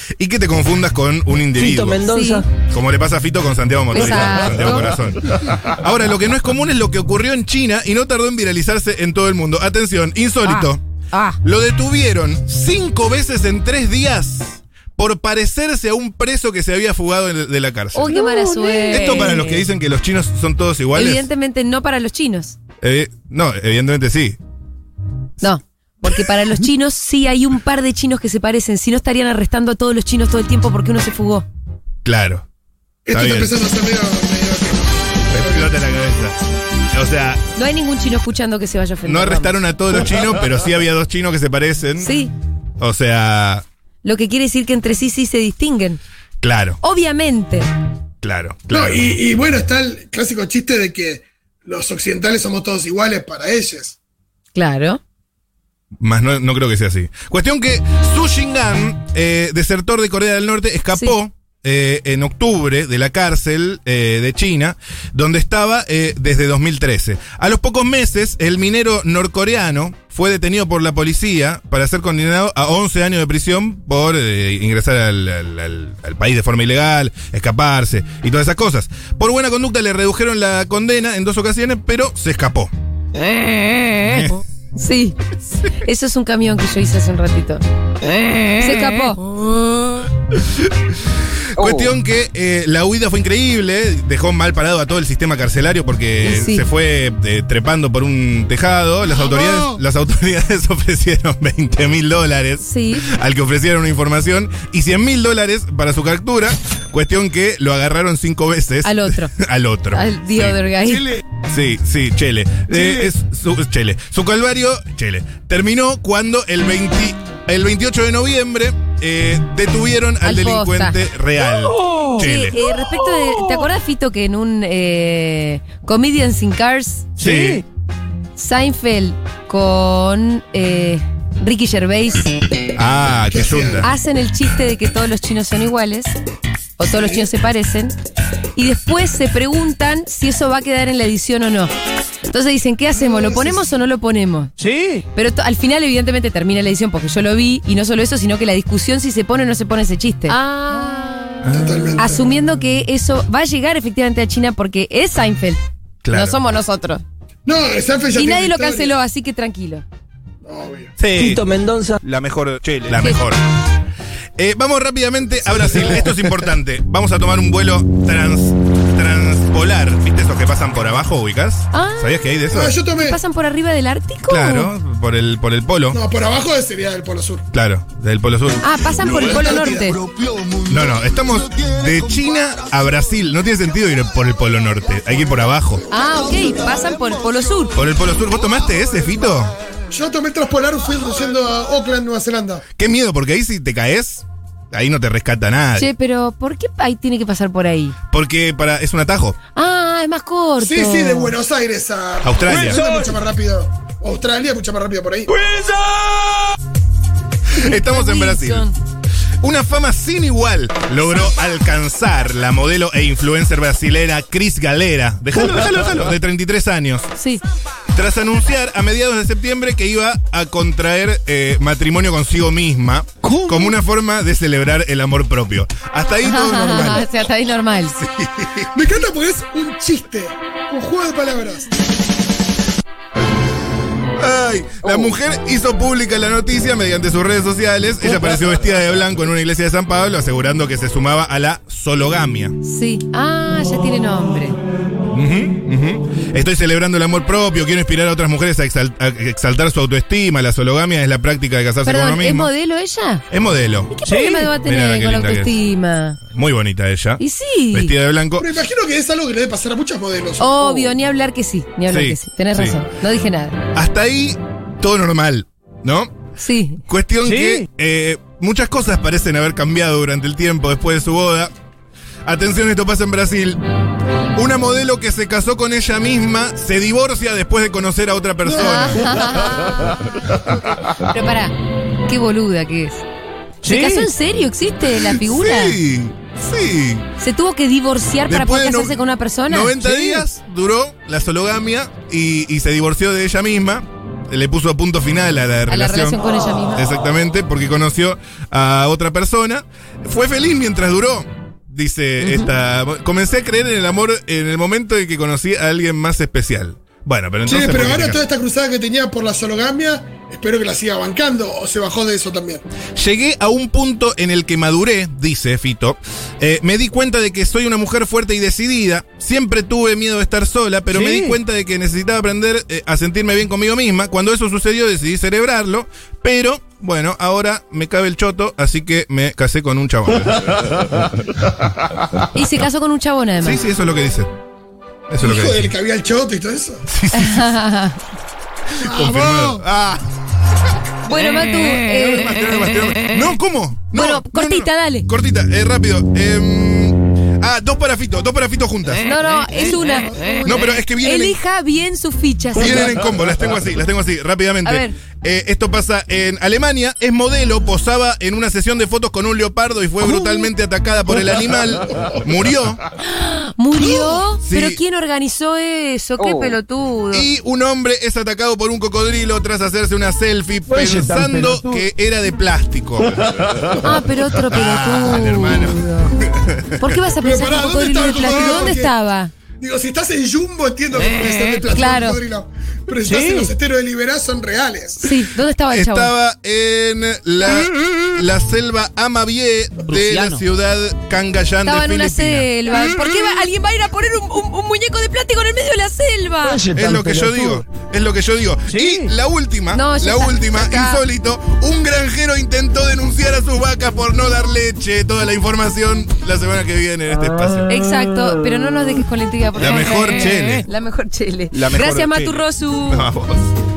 Y que te confundas con un Fito individuo. Mendoza. Como le pasa a Fito con Santiago Motorista, Exacto. Santiago Corazón. Ahora, lo que no es común es lo que ocurrió en China y no tardó en viralizarse en todo el mundo. Atención, insólito. Ah, ah. Lo detuvieron cinco veces en tres días por parecerse a un preso que se había fugado de de la cárcel. Uy, qué mala suerte. Esto para los que dicen que los chinos son todos iguales. Evidentemente no para los chinos. Evi- no, evidentemente sí. No. Porque para los chinos sí hay un par de chinos que se parecen. Si no estarían arrestando a todos los chinos todo el tiempo porque uno se fugó. Claro. Esto Está está bien. empezando a ser medio. medio- Me explota la cabeza. O sea, No hay ningún chino escuchando que se vaya a ofender. no arrestaron a todos los chinos, pero sí había dos chinos que se parecen. vamos. Sí. O sea, Lo que quiere decir que entre sí sí se distinguen. claro, Obviamente. claro, No, claro. y, y bueno, está el clásico chiste de que los occidentales somos todos iguales para ellos. Claro. Más no, no creo que sea así. Cuestión que Su Shingan, eh, desertor de Corea del Norte, escapó. eh, en octubre de la cárcel eh, de China, donde estaba eh, desde 2013. A los pocos meses, el minero norcoreano fue detenido por la policía para ser condenado a 11 años de prisión por eh, ingresar al, al- al- al país de forma ilegal, escaparse y todas esas cosas. Por buena conducta le redujeron la condena en dos ocasiones, pero se escapó. Sí. Eso es un camión que yo hice hace un ratito. Se escapó. Oh. Cuestión que eh, la huida fue increíble, dejó mal parado a todo el sistema carcelario porque Y sí. se fue eh, trepando por un tejado. Las autoridades, las autoridades ofrecieron 20 mil dólares Sí. al que ofrecieron información y 100 mil dólares para su captura. Cuestión que lo agarraron cinco veces. Al otro. Al otro. Al Dio Sí. Dorgay. Sí, sí, Chele. Eh, es su, es Chele. Su calvario, Chele, terminó cuando el, 20 el 28 de noviembre eh, detuvieron al, Al delincuente real. Sí, Chele. eh, respecto de. ¿Te acuerdas, Fito, que en un eh, Comedians in Cars, Sí. Seinfeld con eh, Ricky Gervais eh, Ah, qué yunda. hacen el chiste de que todos los chinos son iguales o todos los chinos se parecen y después se preguntan si eso va a quedar en la edición o no. Entonces dicen, ¿qué hacemos? ¿Lo ponemos o no lo ponemos? Sí. Pero to- al final, evidentemente, termina la edición porque yo lo vi y no solo eso, sino que la discusión si se pone o no se pone ese chiste. Ah. Ah. Totalmente. Asumiendo que eso va a llegar efectivamente a China porque es Seinfeld. Claro. No somos nosotros. No, Seinfeld ya Y tiene nadie lo historia. canceló, así que tranquilo. Obvio. Sí, Tito Mendoza. la mejor Chele. La mejor. Eh, vamos rápidamente a Brasil. Esto es importante. Vamos a tomar un vuelo trans, transpolar. ¿Viste esos que pasan por abajo, ubicas? Ah. ¿Sabías que hay de esos? No, yo tomé. ¿Pasan por arriba del Ártico? Claro, por el, por el polo. No, por abajo sería del Polo Sur. Claro, del polo sur. Ah, pasan por el Polo Norte. No, no, estamos de China a Brasil. No tiene sentido ir por el polo norte. Hay que ir por abajo. Ah, ok, pasan por el Polo Sur. Por el polo sur. ¿Vos tomaste ese, Fito? Yo tomé el Transpolar y fui conduciendo a Auckland, Nueva Zelanda. Qué miedo, porque ahí si te caes, ahí no te rescata nada. Che, pero ¿por qué ahí tiene que pasar por ahí? Porque para, es un atajo. Ah, es más corto. Sí, sí, de Buenos Aires a Australia. Nueva Zelanda mucho más rápido. Australia mucho más rápido por ahí. Estamos en Brasil. Wilson. Una fama sin igual logró alcanzar la modelo e influencer brasilera Cris Galera. Déjalo, déjalo, déjalo. De 33 años. Sí. Tras anunciar a mediados de septiembre que iba a contraer eh, matrimonio consigo misma como una forma de celebrar el amor propio. Hasta ahí todo normal. Ah, o sea, está ahí normal. Me encanta porque es un chiste, un juego de palabras. Ay, la mujer hizo pública la noticia mediante sus redes sociales. Ella apareció vestida de blanco en una iglesia de San Pablo, asegurando que se sumaba a la sologamia. Sí. Ah, ya tiene nombre. Estoy celebrando el amor propio, quiero inspirar a otras mujeres a, exal- a exaltar su autoestima. La sologamia es la práctica de casarse con Perdón, uno ¿es mismo. modelo ella? Es modelo. ¿Qué problema va a tener Mirá qué con la linda que es. autoestima? Muy bonita ella. Y sí. Vestida de blanco. Pero imagino que es algo que le debe pasar a muchos modelos. Obvio, ni hablar que sí, ni hablar Sí, que sí. Tenés sí. razón, no dije nada. Hasta ahí, todo normal, ¿no? Sí, Cuestión Sí. que eh, muchas cosas parecen haber cambiado durante el tiempo después de su boda. Atención, esto pasa en Brasil. Una modelo que se casó con ella misma se divorcia después de conocer a otra persona. Ah, pero pará, qué boluda que es. ¿Se Sí. casó en serio? ¿Existe la figura? Sí, sí. ¿Se tuvo que divorciar para Después poder de no- casarse con una persona? 90 Sí. días duró la sologamia y, y se divorció de ella misma. Le puso punto final a la A la relación con ella misma. Exactamente, porque conoció a otra persona. Fue feliz mientras duró. Dice esta. Comencé a creer en el amor en el momento en que conocí a alguien más especial. Bueno, pero Che, entonces. pero ¿por qué ahora te- toda esta cruzada que tenía por la sologamia, espero que la siga bancando o se bajó de eso también. Llegué a un punto en el que maduré, dice Fito. Eh, me di cuenta de que soy una mujer fuerte y decidida. Siempre tuve miedo de estar sola, pero me Sí. di cuenta de que necesitaba aprender eh, a sentirme bien conmigo misma. Cuando eso sucedió decidí celebrarlo, pero bueno, ahora me cabe el choto, así que me casé con un chabón. Y se casó con un chabón además. sí, sí, eso es lo que dice. Eso es lo Hijo que del dice. que había el choto y todo eso. Confirmado. Ah, Bueno, Matu, eh, no, más, no, más. No, ¿cómo? No, Bueno, no, no, cortita, no. dale. Cortita, eh, rápido. Em, ah, dos para Fito, dos para Fito juntas. no, no, es una. No, pero es que vienen en- Elija bien sus fichas. Vienen en combo, las tengo así, las tengo así, rápidamente. A ver. Eh, esto pasa en Alemania, es modelo, posaba en una sesión de fotos con un leopardo y fue brutalmente atacada por el animal, murió, ¿Murió? Sí. ¿Pero quién organizó eso? ¡Qué Oh. pelotudo! y un hombre es atacado por un cocodrilo tras hacerse una selfie Oye, tan pensando pelotudo. que era de plástico. Ah, pero otro pelotudo. Ah, hermano. ¿Por qué vas a Pero pensar pará, que un ¿dónde cocodrilo de estaba el plástico? ¿Dónde cocodrilo? estaba? Digo, si estás en Jumbo entiendo que puede ser de plástico, Eh. claro. cocodrilo. Pero si estás Sí. en los esteros de Liberá son reales. Sí, ¿dónde estaba el chabón? Estaba en la, la selva Amavie de la Rusiano. ciudad Cangayán de Estaba en una Filipinas. selva. ¿Por qué va- alguien va a ir a poner un, un- un muñeco de plástico en el medio de la selva? Es lo que yo digo, es lo que yo digo. Sí. Y la última, No, ya la está, última, ya está. insólito, un granjero intentó denunciar a sus vacas por no dar leche. Toda la información la semana que viene en este espacio. Exacto, pero no nos dejes con la intriga. por La favor. Eh, mejor chele. La mejor chele. La mejor Gracias, Matu chele. Rosu. Vamos.